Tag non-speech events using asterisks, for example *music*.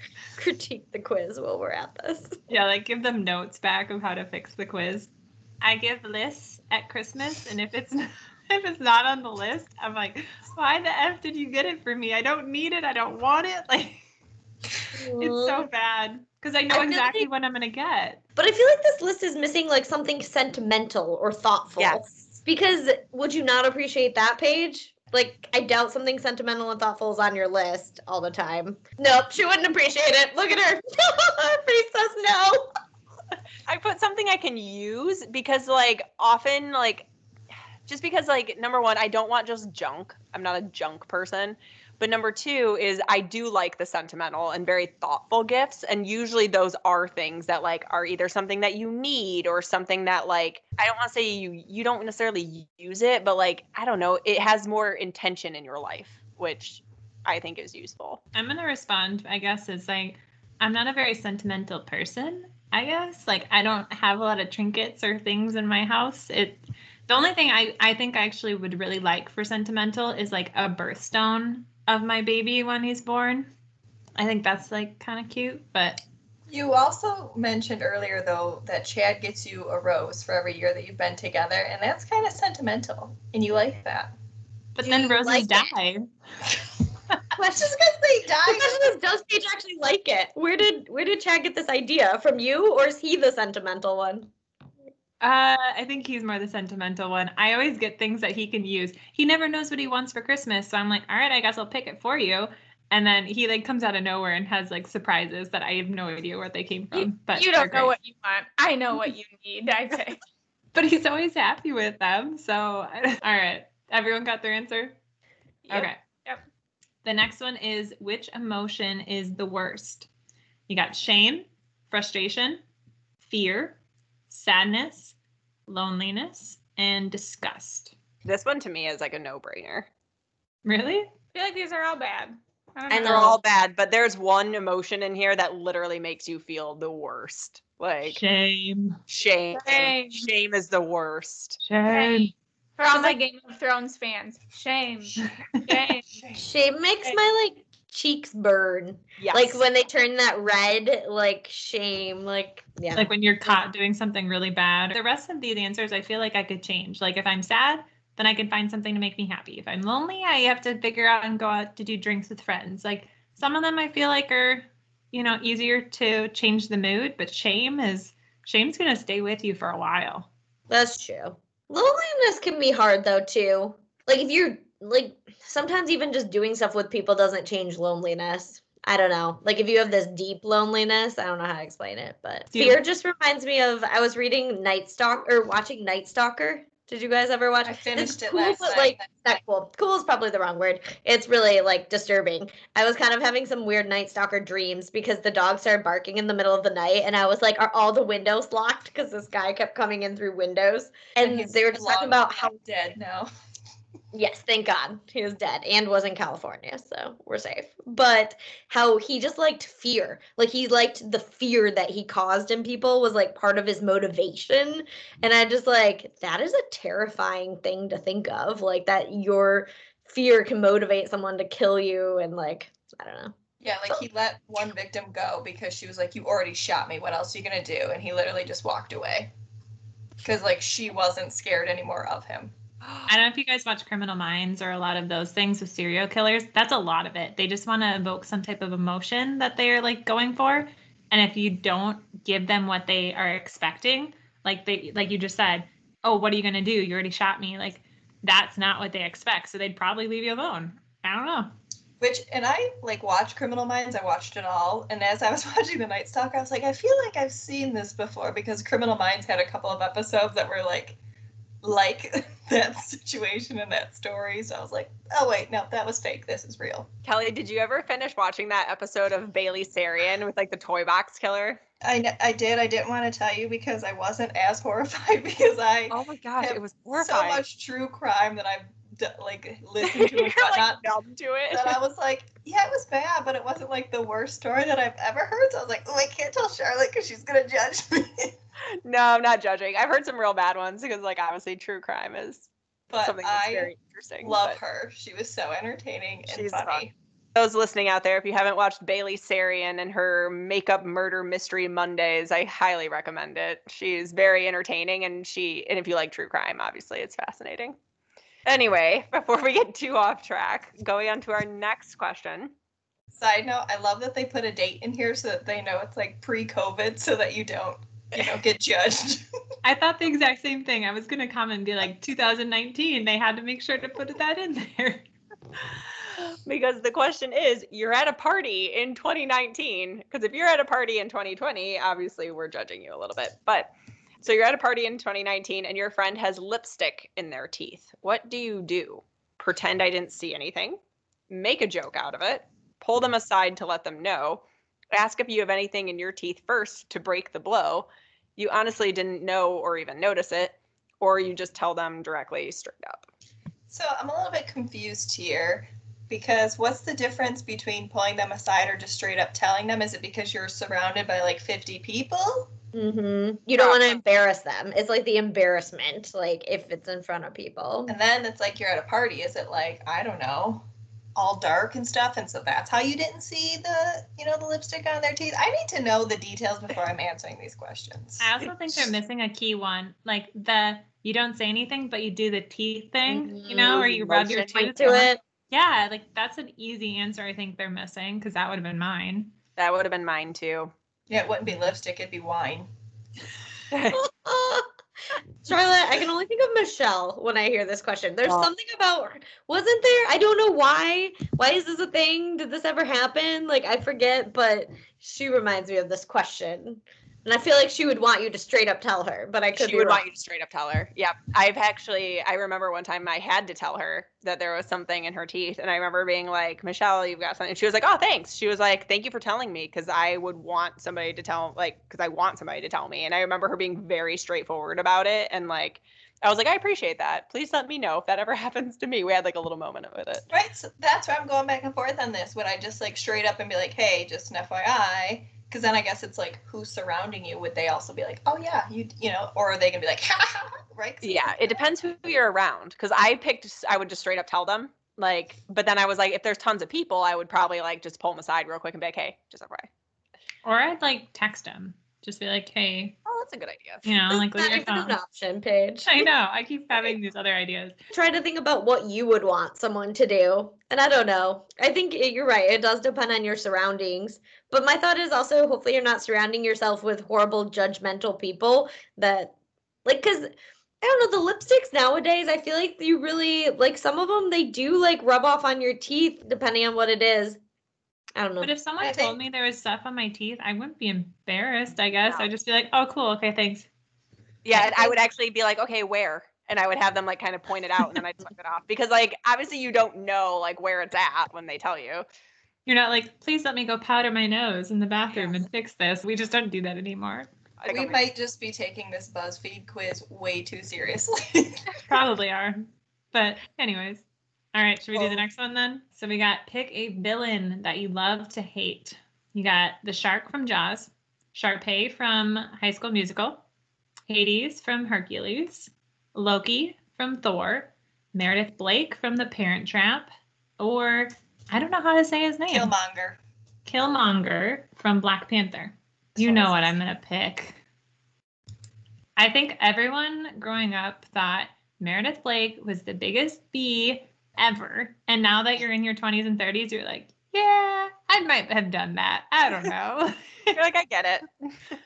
critique the quiz while we're at this. Yeah, like give them notes back of how to fix the quiz. I give lists at Christmas, and if it's not, *laughs* if it's not on the list, I'm like, why the f did you get it for me? I don't need it. I don't want it. *laughs* Like it's so bad because I know I exactly like- what I'm gonna get. But I feel like this list is missing like something sentimental or thoughtful. Yes. Because would you not appreciate that Paige? Like, I doubt something sentimental and thoughtful is on your list all the time. Nope, she wouldn't appreciate it. Look at her. her face says no. *laughs* I put something I can use because like often like just because like number one, I don't want just junk. I'm not a junk person. But number two is I do like the sentimental and very thoughtful gifts. And usually those are things that like are either something that you need or something that like I don't want to say you you don't necessarily use it, but like I don't know, it has more intention in your life, which I think is useful. I'm gonna respond. I guess is like I'm not a very sentimental person. I guess like I don't have a lot of trinkets or things in my house. It the only thing I I think I actually would really like for sentimental is like a birthstone of my baby when he's born. I think that's like kind of cute, but You also mentioned earlier, though, that Chad gets you a rose for every year that you've been together, and that's kind of sentimental, and you like that. but then roses like die. *laughs* That's just because they The die. question is, does Paige actually like it? Where did where did Chad get this idea? From you, or is he the sentimental one? Uh, I think he's more the sentimental one. I always get things that he can use. He never knows what he wants for Christmas, so I'm like, all right, I guess I'll pick it for you. And then he like comes out of nowhere and has like surprises that I have no idea where they came from. But you don't know great. what you want. I know what you need. I *laughs* say. But he's always happy with them. So *laughs* all right, everyone got their answer. Yep. Okay. Yep. The next one is which emotion is the worst? You got shame, frustration, fear, sadness, loneliness, and disgust. This one to me is like a no-brainer. Really? I feel like these are all bad. I don't I know. They're all bad, but there's one emotion in here that literally makes you feel the worst. Like Shame. shame. Shame. Shame is the worst. Shame. For all my Game of Thrones fans, *laughs* shame. Shame. Shame makes my like cheeks burn. Yes. Like when they turn that red, like shame, like yeah. Like when you're caught doing something really bad. The rest of these answers, I feel like I could change. Like if I'm sad, then I can find something to make me happy. If I'm lonely, I have to figure out and go out to do drinks with friends. Like some of them I feel like are, you know, easier to change the mood, but shame is shame's gonna stay with you for a while. That's true. Loneliness can be hard though too. Like if you're like sometimes even just doing stuff with people doesn't change loneliness. I don't know. Like if you have this deep loneliness, I don't know how to explain it, but you- fear just reminds me of I was reading Night Stalk or watching Night Stalker. Did you guys ever watch? I *laughs* It's finished it cool, last but, night. Like not cool. Cool is probably the wrong word. It's really like disturbing. I was kind of having some weird Night Stalker dreams because the dog started barking in the middle of the night, and I was like, "Are all the windows locked?" Because this guy kept coming in through windows, and he's they were just talking about how dead now. Yes, thank God he was dead and was in California, so we're safe. But how he just liked fear. Like he liked the fear that he caused in people was like part of his motivation. And I just like that is a terrifying thing to think of. Like that your fear can motivate someone to kill you and like I don't know. Yeah, like he let one victim go because she was like, "You already shot me. What else are you gonna do?" And he literally just walked away because like she wasn't scared anymore of him. I don't know if you guys watch Criminal Minds or a lot of those things with serial killers. That's a lot of it. They just want to evoke some type of emotion that they're like going for. And if you don't give them what they are expecting, like they like you just said, oh, what are you gonna do? You already shot me. Like that's not what they expect. So they'd probably leave you alone. I don't know. Which and I like watched Criminal Minds. I watched it all, and as I was *laughs* watching The Night Stalker, I was like, I feel like I've seen this before because Criminal Minds had a couple of episodes that were like, like *laughs* that situation and that story. So I was like, oh wait, no, that was fake. This is real. Kelly, did you ever finish watching that episode of Bailey Sarian with like the toy box killer? I I did. I didn't want to tell you because I wasn't as horrified *laughs* because I Oh my gosh, it was so much true crime that I've like *laughs* listened to You're and like numb to it. that I was like, yeah, it was bad, but it wasn't like the worst story that I've ever heard. So I was like, oh, I can't tell Charlotte because she's gonna judge me. *laughs* no, I'm not judging. I've heard some real bad ones because like obviously true crime is but something that's I very interesting. love but- her. She was so entertaining and She's funny. those listening out there, if you haven't watched Bailey Sarian and her makeup murder mystery Mondays, I highly recommend it. She's very entertaining and she and if you like true crime, obviously it's fascinating. Anyway, *laughs* before we get too off track, going on to our next question. Side note: I love that they put a date in here so that they know it's like pre-COVID, so that you don't, you know, get judged. *laughs* I thought the exact same thing. I was gonna comment and be like 2019. They had to make sure to put that in there. *laughs* Because the question is, you're at a party in 2019. Because if you're at a party in 2020, obviously we're judging you a little bit. But so you're at a party in 2019 and your friend has lipstick in their teeth. What do you do? Pretend I didn't see anything, make a joke out of it, pull them aside to let them know, ask if you have anything in your teeth first to break the blow. You honestly didn't know or even notice it, or you just tell them directly straight up. So I'm a little bit confused here because what's the difference between pulling them aside or just straight up telling them? Is it because you're surrounded by like 50 people? Mm-hmm. You don't want to embarrass them. It's like the embarrassment, like if it's in front of people. And then it's like you're at a party. Is it like, I don't know, all dark and stuff? And so that's how you didn't see the, you know, the lipstick on their teeth? I need to know the details before I'm answering these questions. I also think they're missing a key one, like the you don't say anything, but you do the teeth thing, you know, or you rub your Motion tooth. To it. Yeah, like that's an easy answer. I think they're missing because that would have been mine. That would have been mine too. Yeah, it wouldn't be lipstick, it'd be wine. *laughs* *laughs* Charlotte, I can only think of Michelle when I hear this question. There's Oh. something about wasn't there? I don't know why. Why is this a thing? Did this ever happen? Like I forget, but she reminds me of this question. And I feel like she would want you to straight up tell her, but I could she be would want you to straight up tell her. Yep. I've actually I remember one time I had to tell her that there was something in her teeth and I remember being like, "Michelle, you've got something." And she was like, "Oh, thanks." She was like, "Thank you for telling me because I would want somebody to tell like cuz I want somebody to tell me." And I remember her being very straightforward about it and like I was like, I appreciate that. Please let me know if that ever *laughs* happens to me. We had like a little moment with it. Right, so that's why I'm going back and forth on this. Would I just like straight up and be like, "Hey, just an FYI"? Because then I guess it's like who's surrounding you. Would they also be like, "Oh yeah, you you know," or are they gonna be like, "Ha ha ha," right? 'Cause Yeah, it depends who you're around. Because I picked, I would just straight up tell them. Like, but then I was like, if there's tons of people, I would probably like just pull them aside real quick and be like, hey, just FYI. Or I'd like text him. Just be like, hey, Oh, that's a good idea. you know, like *laughs* leave Not your an option, Paige. I know. I keep *laughs* having these other ideas. Try to think about what you would want someone to do. And I don't know. I think it, you're right. It does depend on your surroundings. But my thought is also hopefully you're not surrounding yourself with horrible, judgmental people that, like, because I don't know, the lipsticks nowadays, I feel like you really, like, some of them, they do, like, rub off on your teeth depending on what it is. I don't know. But if someone I told think- me there was stuff on my teeth, I wouldn't be embarrassed, I guess. I'd just be like, oh, cool. Okay, thanks. Yeah, I would actually be like, okay, where? And I would have them like kind of point it out and then I'd suck it off. Because like obviously you don't know like where it's at when they tell you. You're not like, please let me go powder my nose in the bathroom and fix this. We just don't do that anymore. We I'm- might just be taking this BuzzFeed quiz way too seriously. *laughs* Probably are. But, anyways. All right, should we do the next one then? So we got pick a villain that you love to hate. You got the shark from Jaws, Sharpay from High School Musical, Hades from Hercules, Loki from Thor, Meredith Blake from The Parent Trap, or I don't know how to say his name. Killmonger. Killmonger from Black Panther. You know what I'm gonna pick. I think everyone growing up thought Meredith Blake was the biggest bee ever. And now that you're in your 20s and 30s, you're like, yeah, I might have done that. I don't know. *laughs* You're like, I get it.